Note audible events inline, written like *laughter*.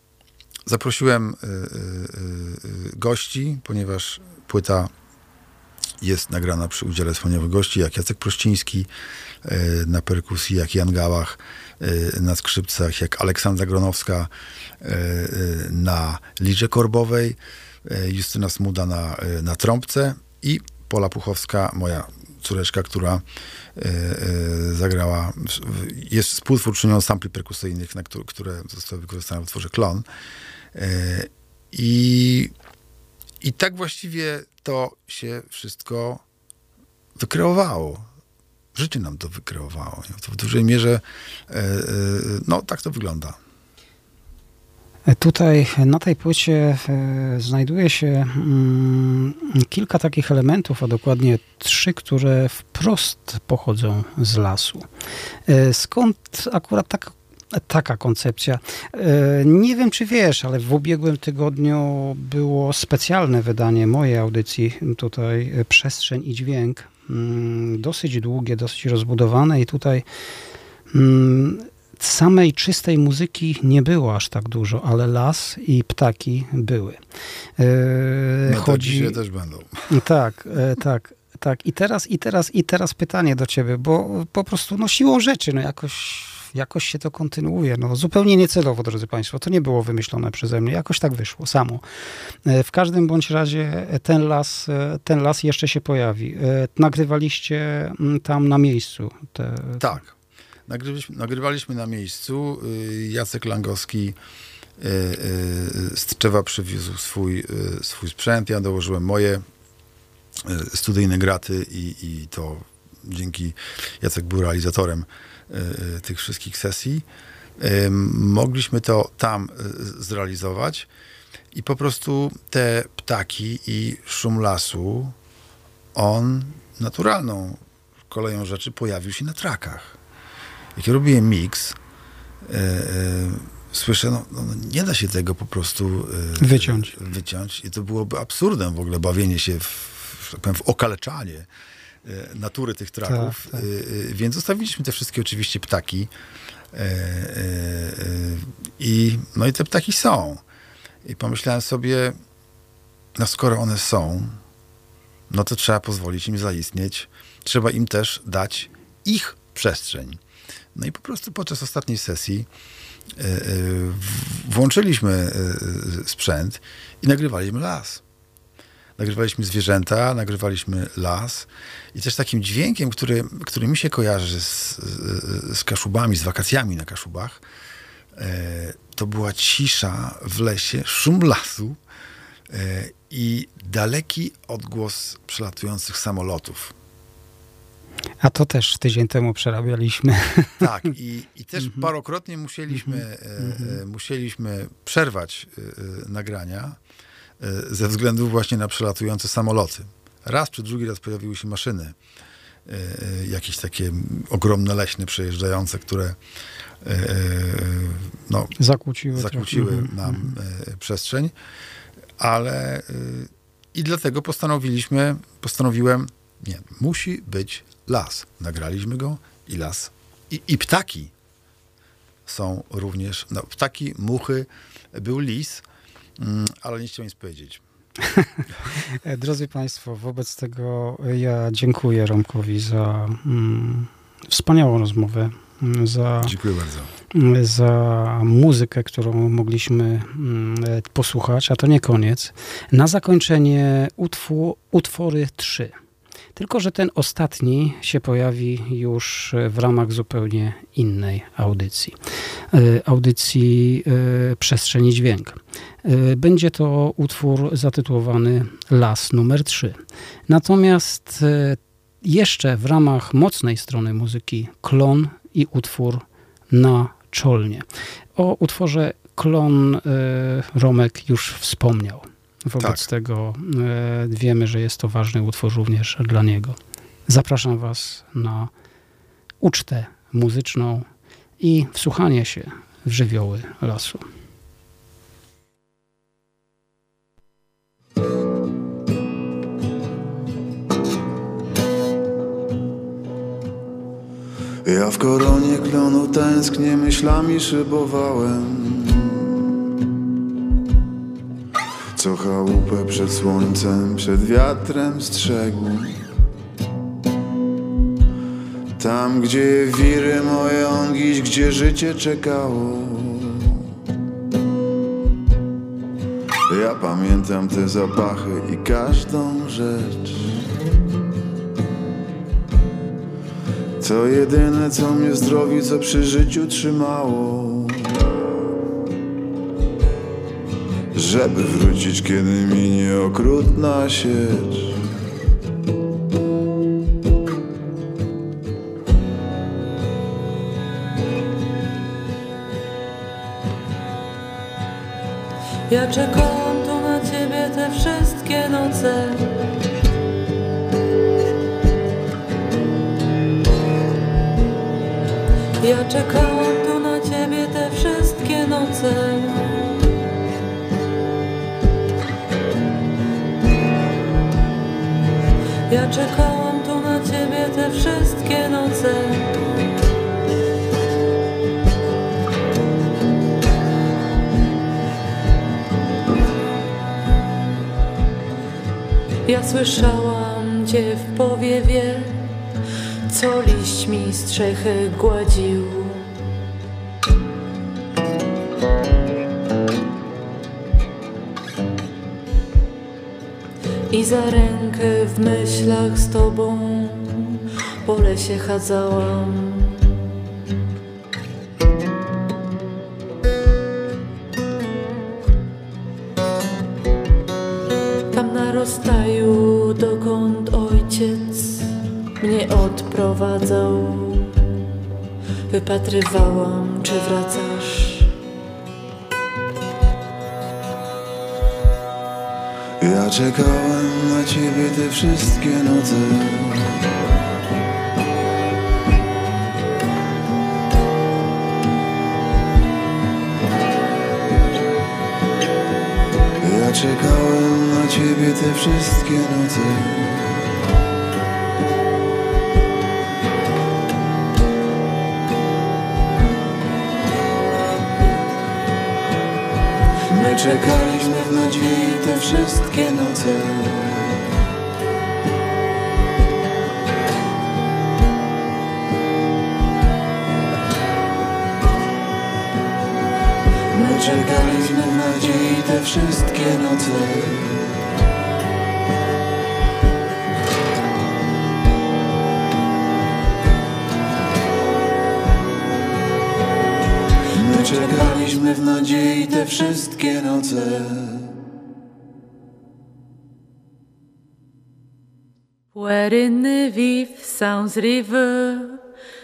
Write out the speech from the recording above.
zaprosiłem y, y, gości, ponieważ płyta jest nagrana przy udziale wspaniałych gości, jak Jacek Prościński y, na perkusji, jak Jan Gałach y, na skrzypcach, jak Aleksandra Gronowska y, na liże korbowej, Justyna Smuda na, na trąbce i Pola Puchowska, moja córeczka, która zagrała, jest współtwórczynią sampli perkusyjnych, które, zostały wykorzystane w utworze Klon. I, I tak właściwie to się wszystko wykreowało. Życie nam to wykreowało. To w dużej mierze, e, e, no tak to wygląda. Tutaj na tej płycie e, znajduje się mm, kilka takich elementów, a dokładnie trzy, które wprost pochodzą z lasu. Skąd akurat tak, taka koncepcja? E, Nie wiem, czy wiesz, ale w ubiegłym tygodniu było specjalne wydanie mojej audycji, tutaj e, Przestrzeń i Dźwięk. Mm, Dosyć długie, dosyć rozbudowane i tutaj mm, samej czystej muzyki nie było aż tak dużo, ale las i ptaki były. No chodzi... też będą. Tak, tak, tak. I teraz, i teraz, i teraz pytanie do ciebie, bo po prostu no siłą rzeczy, no jakoś, jakoś się to kontynuuje. No zupełnie niecelowo, drodzy Państwo. To nie było wymyślone przeze mnie. Jakoś tak wyszło, samo. E, W każdym bądź razie ten las, e, ten las jeszcze się pojawi. E, Nagrywaliście mm, tam na miejscu te, Tak. Nagrywaliśmy, nagrywaliśmy na miejscu. Y, Jacek Langowski y, y, z Tczewa przywiózł swój, swój sprzęt. Ja dołożyłem moje studyjne graty i, i to dzięki Jacek był realizatorem tych wszystkich sesji. Mogliśmy to tam y, zrealizować i po prostu te ptaki i szum lasu, on naturalną koleją rzeczy pojawił się na trakach. Jak ja robiłem mix, e, e, słyszę, no, no, no nie da się tego po prostu e, Wyciąć. wyciąć. I to byłoby absurdem w ogóle bawienie się w, w, tak powiem, w okaleczanie e, natury tych traków. Tak, tak. E, e, więc zostawiliśmy te wszystkie oczywiście ptaki. E, e, e, I, no i te ptaki są. I pomyślałem sobie, no skoro one są, no to trzeba pozwolić im zaistnieć. Trzeba im też dać ich przestrzeń. No i po prostu podczas ostatniej sesji e, e, włączyliśmy e, e, sprzęt i nagrywaliśmy las. Nagrywaliśmy zwierzęta, nagrywaliśmy las i też takim dźwiękiem, który, który mi się kojarzy z, z, Kaszubami, z wakacjami na Kaszubach, e, to była cisza w lesie, szum lasu e, i daleki odgłos przelatujących samolotów. A to też tydzień temu przerabialiśmy. *laughs* Tak, i, i też parokrotnie musieliśmy, e, e, musieliśmy przerwać nagrania ze względu właśnie na przelatujące samoloty. Raz czy drugi raz pojawiły się maszyny, e, e, jakieś takie ogromne leśne przejeżdżające, które e, e, no, Zakłóciły. zakłóciły Mhm. nam e, przestrzeń, ale e, i dlatego postanowiliśmy, postanowiłem, nie, musi być las. Nagraliśmy go i las. I, i ptaki są również, no, ptaki, muchy, był lis, ale nie chciałem nic powiedzieć. *laughs* Drodzy Państwo, wobec tego ja dziękuję Romkowi za mm, wspaniałą rozmowę, mm, za, Dziękuję bardzo. mm, za muzykę, którą mogliśmy mm, posłuchać, a to nie koniec. Na zakończenie utwór, utwory trzy. Tylko, że ten ostatni się pojawi już w ramach zupełnie innej audycji. E, Audycji e, Przestrzeni Dźwięk. E, Będzie to utwór zatytułowany Las numer 3. Natomiast e, jeszcze w ramach mocnej strony muzyki klon i utwór na czolnie. O utworze klon e, Romek już wspomniał. Wobec Tak. tego e, wiemy, że jest to ważny utwór również dla niego. zapraszam Was na ucztę muzyczną i wsłuchanie się w żywioły lasu. Ja w koronie klonu tęsknie myślami szybowałem Co chałupę przed słońcem, przed wiatrem strzegł. Tam gdzie wiry moje ongiś, gdzie życie czekało. Ja pamiętam te zapachy i każdą rzecz. To jedyne co mnie zdrowi, co przy życiu trzymało Żeby wrócić kiedy minie okrutna siecz Ja czekałam tu na ciebie te wszystkie noce. Ja czekałam tu na ciebie te wszystkie noce czekałam tu na ciebie te wszystkie noce Ja słyszałam cię w powiewie, co liśćmi strzechy gładził. I za rękę w myślach z tobą po lesie chadzałam. Tam na rozstaju, dokąd ojciec mnie odprowadzał, wypatrywałam, czy wracasz. Ja czekałem na ciebie te wszystkie noce. Ja czekałem na ciebie te wszystkie noce. My czekaliśmy w nadziei te wszystkie noce. My czekaliśmy w nadziei te wszystkie noce. My czekaliśmy w nadziei te wszystkie noce Płerynny wiw sans riwy